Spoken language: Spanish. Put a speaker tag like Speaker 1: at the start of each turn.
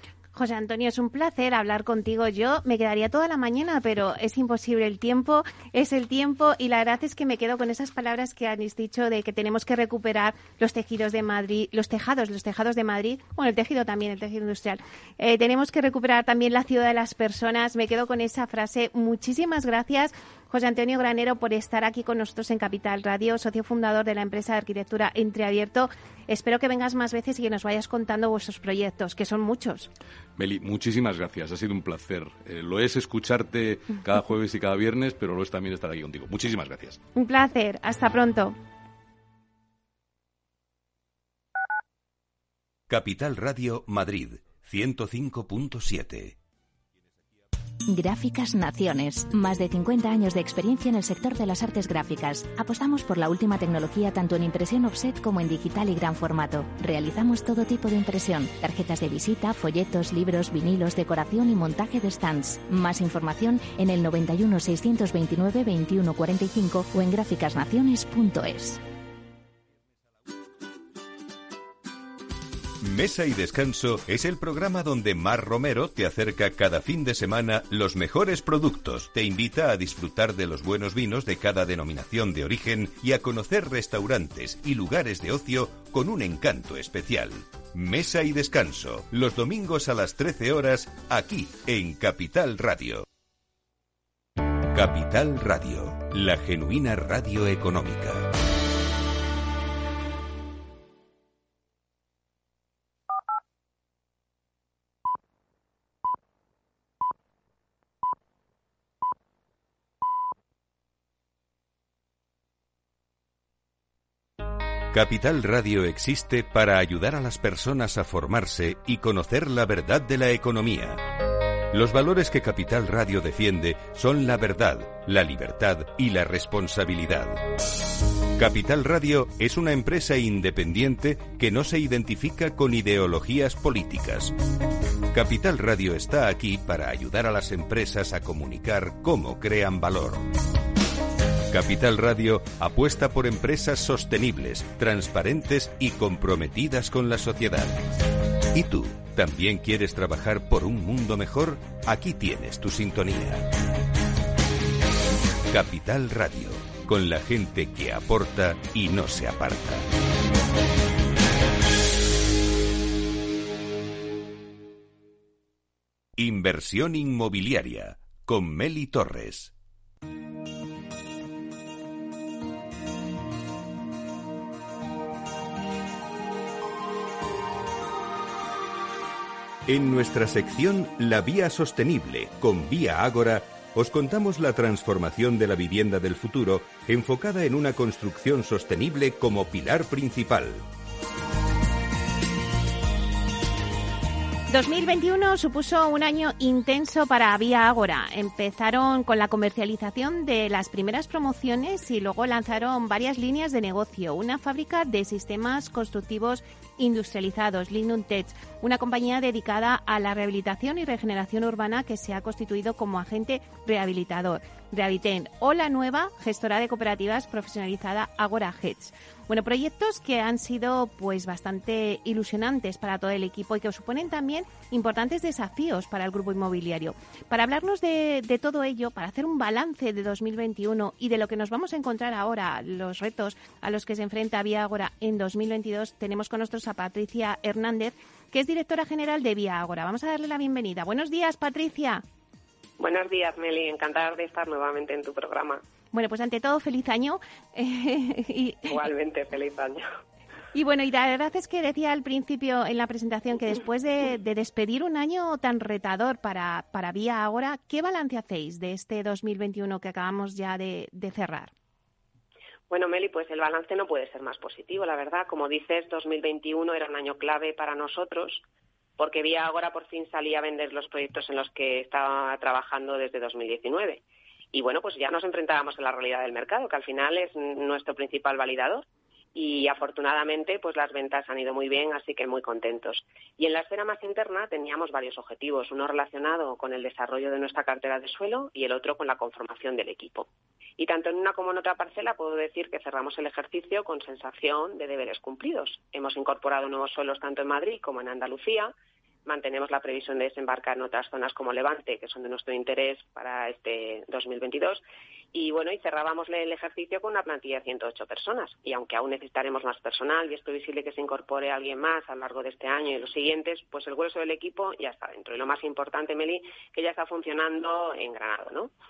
Speaker 1: José Antonio, es un placer hablar contigo. Yo me quedaría toda la mañana, pero es imposible. El tiempo es el tiempo y la verdad es que me quedo con esas palabras que habéis dicho de que tenemos que recuperar los tejidos de Madrid, los tejados, los tejados de Madrid, bueno, el tejido también, el tejido industrial. Eh, tenemos que recuperar también la ciudad de las personas. Me quedo con esa frase. Muchísimas gracias. José Antonio Granero, por estar aquí con nosotros en Capital Radio, socio fundador de la empresa de arquitectura Entreabierto. Espero que vengas más veces y que nos vayas contando vuestros proyectos, que son muchos.
Speaker 2: Meli, muchísimas gracias. Ha sido un placer. Eh, lo es escucharte cada jueves y cada viernes, pero lo es también estar aquí contigo. Muchísimas gracias.
Speaker 1: Un placer. Hasta pronto.
Speaker 3: Capital Radio Madrid 105.7
Speaker 4: Gráficas Naciones. Más de 50 años de experiencia en el sector de las artes gráficas. Apostamos por la última tecnología tanto en impresión offset como en digital y gran formato. Realizamos todo tipo de impresión. Tarjetas de visita, folletos, libros, vinilos, decoración y montaje de stands. Más información en el 91 629 2145 o en gráficasnaciones.es.
Speaker 3: Mesa y Descanso es el programa donde Mar Romero te acerca cada fin de semana los mejores productos, te invita a disfrutar de los buenos vinos de cada denominación de origen y a conocer restaurantes y lugares de ocio con un encanto especial. Mesa y Descanso, los domingos a las 13 horas, aquí en Capital Radio. Capital Radio, la genuina radio económica. Capital Radio existe para ayudar a las personas a formarse y conocer la verdad de la economía. Los valores que Capital Radio defiende son la verdad, la libertad y la responsabilidad. Capital Radio es una empresa independiente que no se identifica con ideologías políticas. Capital Radio está aquí para ayudar a las empresas a comunicar cómo crean valor. Capital Radio apuesta por empresas sostenibles, transparentes y comprometidas con la sociedad. ¿Y tú? ¿También quieres trabajar por un mundo mejor? Aquí tienes tu sintonía. Capital Radio, con la gente que aporta y no se aparta. Inversión inmobiliaria con Meli Torres. En nuestra sección La Vía Sostenible con Vía Ágora, os contamos la transformación de la vivienda del futuro enfocada en una construcción sostenible como pilar principal.
Speaker 1: 2021 supuso un año intenso para Vía Ágora. Empezaron con la comercialización de las primeras promociones y luego lanzaron varias líneas de negocio. Una fábrica de sistemas constructivos industrializados, Lignum Tech, una compañía dedicada a la rehabilitación y regeneración urbana que se ha constituido como agente rehabilitador. Rehabiliten o la nueva gestora de cooperativas profesionalizada Agora Hedge. Bueno, proyectos que han sido pues bastante ilusionantes para todo el equipo y que suponen también importantes desafíos para el grupo inmobiliario. Para hablarnos de, de, todo ello, para hacer un balance de 2021 y de lo que nos vamos a encontrar ahora, los retos a los que se enfrenta Vía Agora en 2022, tenemos con nosotros a Patricia Hernández, que es directora general de Vía Agora. Vamos a darle la bienvenida. Buenos días, Patricia.
Speaker 5: Buenos días, Meli. Encantada de estar nuevamente en tu programa.
Speaker 1: Bueno, pues ante todo, feliz año.
Speaker 5: Igualmente, feliz año.
Speaker 1: Y bueno, y la verdad es que decía al principio en la presentación que después de, despedir un año tan retador para, para Vía Ahora, ¿qué balance hacéis de este 2021 que acabamos ya de, de cerrar?
Speaker 5: Bueno, Meli, pues el balance no puede ser más positivo, la verdad. Como dices, 2021 era un año clave para nosotros porque Vía Ahora por fin salía a vender los proyectos en los que estaba trabajando desde 2019 y bueno, pues ya nos enfrentábamos a la realidad del mercado, que al final es nuestro principal validador. Y afortunadamente, pues las ventas han ido muy bien, así que muy contentos. Y en la esfera más interna teníamos varios objetivos, uno relacionado con el desarrollo de nuestra cartera de suelo y el otro con la conformación del equipo. Y tanto en una como en otra parcela puedo decir que cerramos el ejercicio con sensación de deberes cumplidos. Hemos incorporado nuevos suelos tanto en Madrid como en Andalucía, mantenemos la previsión de desembarcar en otras zonas como Levante, que son de nuestro interés para este 2022. Y bueno, y cerrábamos el ejercicio con una plantilla de 108 personas. Y aunque aún necesitaremos más personal y es previsible que se incorpore alguien más a lo largo de este año y los siguientes, pues el grueso del equipo ya está dentro. Y lo más importante, Meli, que ya está funcionando en Granado, ¿no?